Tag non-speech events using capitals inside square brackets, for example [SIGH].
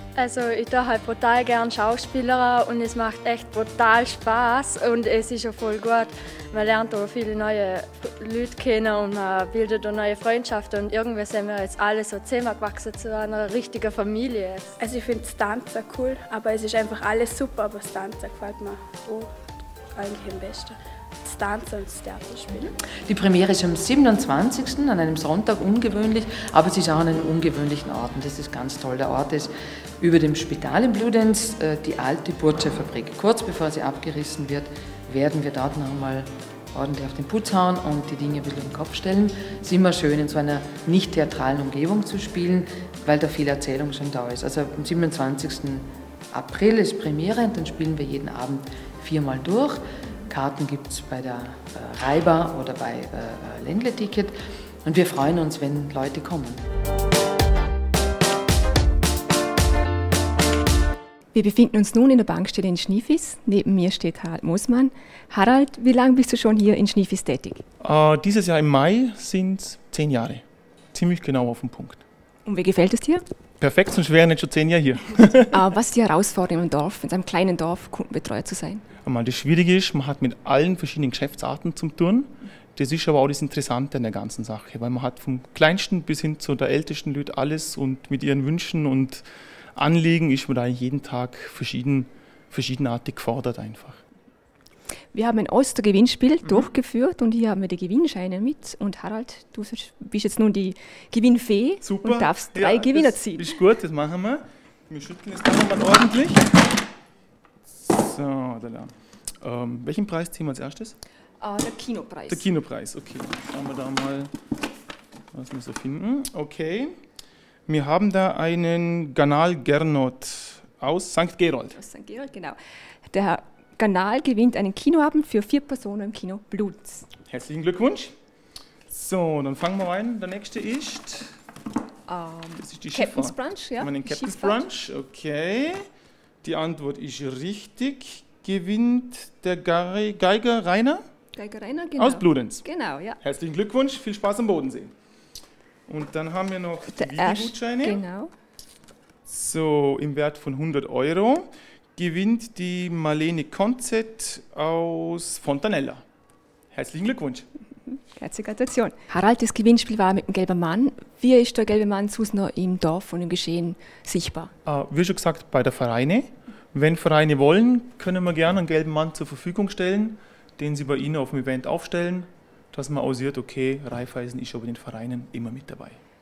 Also ich tue halt brutal gern Schauspieler und es macht echt brutal Spaß und es ist auch voll gut. Man lernt auch viele neue Leute kennen und man bildet auch neue Freundschaften und irgendwie sind wir jetzt alle so zusammengewachsen zu einer richtigen Familie. Also ich finde das Tanzen cool, aber es ist einfach alles super, aber das Tanzen gefällt mir auch eigentlich am besten das Tanzen und das Theaterspielen. Die Premiere ist am 27. an einem Sonntag, ungewöhnlich, aber es ist auch an einem ungewöhnlichen Ort und das ist ganz toll. Der Ort ist über dem Spital in Bludenz, äh, die alte Burtsche-Fabrik. Kurz bevor sie abgerissen wird, werden wir dort noch einmal ordentlich auf den Putz hauen und die Dinge ein bisschen im Kopf stellen. Es ist immer schön, in so einer nicht theatralen Umgebung zu spielen, weil da viel Erzählung schon da ist. Also am 27. April ist Premiere und dann spielen wir jeden Abend viermal durch. Karten gibt es bei der äh, Reiber oder bei äh, Ländle Ticket und wir freuen uns, wenn Leute kommen. Wir befinden uns nun in der Bankstelle in Schniefis. Neben mir steht Harald Moosmann. Harald, wie lange bist du schon hier in Schniefis tätig? Äh, dieses Jahr im Mai sind es zehn Jahre. Ziemlich genau auf den Punkt. Und wie gefällt es dir? Perfekt, sonst wären nicht schon zehn Jahre hier. [LAUGHS] äh, was ist die Herausforderung im Dorf, in einem kleinen Dorf Kundenbetreuer zu sein? Einmal das Schwierige ist, man hat mit allen verschiedenen Geschäftsarten zu tun. Das ist aber auch das Interessante an der ganzen Sache, weil man hat vom Kleinsten bis hin zu der ältesten Leute alles und mit ihren Wünschen und Anliegen ist man da jeden Tag verschieden, verschiedenartig gefordert einfach. Wir haben ein Ostergewinnspiel mhm. durchgeführt und hier haben wir die Gewinnscheine mit. Und Harald, du bist jetzt nun die Gewinnfee Super. und darfst drei ja, Gewinner ziehen. Das ist gut, das machen wir. Wir schütteln es dann nochmal ordentlich. So, da, da. Ähm, welchen Preis ziehen wir als erstes? Uh, der Kinopreis. Der Kinopreis, okay. Schauen wir da mal, was wir so finden. Okay. Wir haben da einen Ganal Gernot aus St. Gerold. Aus St. Gerold, genau. Der Ganal gewinnt einen Kinoabend für vier Personen im Kino Bluts. Herzlichen Glückwunsch. So, dann fangen wir rein. Der nächste ist. Um, ähm, das ist die Captain's Brunch, ja. Den Captain's Brunch, okay. Die Antwort ist richtig. Gewinnt der Geiger Rainer? Geiger Rainer, genau. Aus Bludenz. Genau, ja. Herzlichen Glückwunsch, viel Spaß am Bodensee. Und dann haben wir noch die Videogutscheine. Genau. So, im Wert von 100 Euro gewinnt die Marlene Konzett aus Fontanella. Herzlichen Glückwunsch. Herzliche Gratulation. Harald, das Gewinnspiel war mit dem gelben Mann. Wie ist der gelbe Mann sonst noch im Dorf und im Geschehen sichtbar? Äh, wie schon gesagt, bei der Vereine. Wenn Vereine wollen, können wir gerne einen gelben Mann zur Verfügung stellen, den sie bei Ihnen auf dem Event aufstellen, dass man aussiert, okay, Raiffeisen ist aber in den Vereinen immer mit dabei.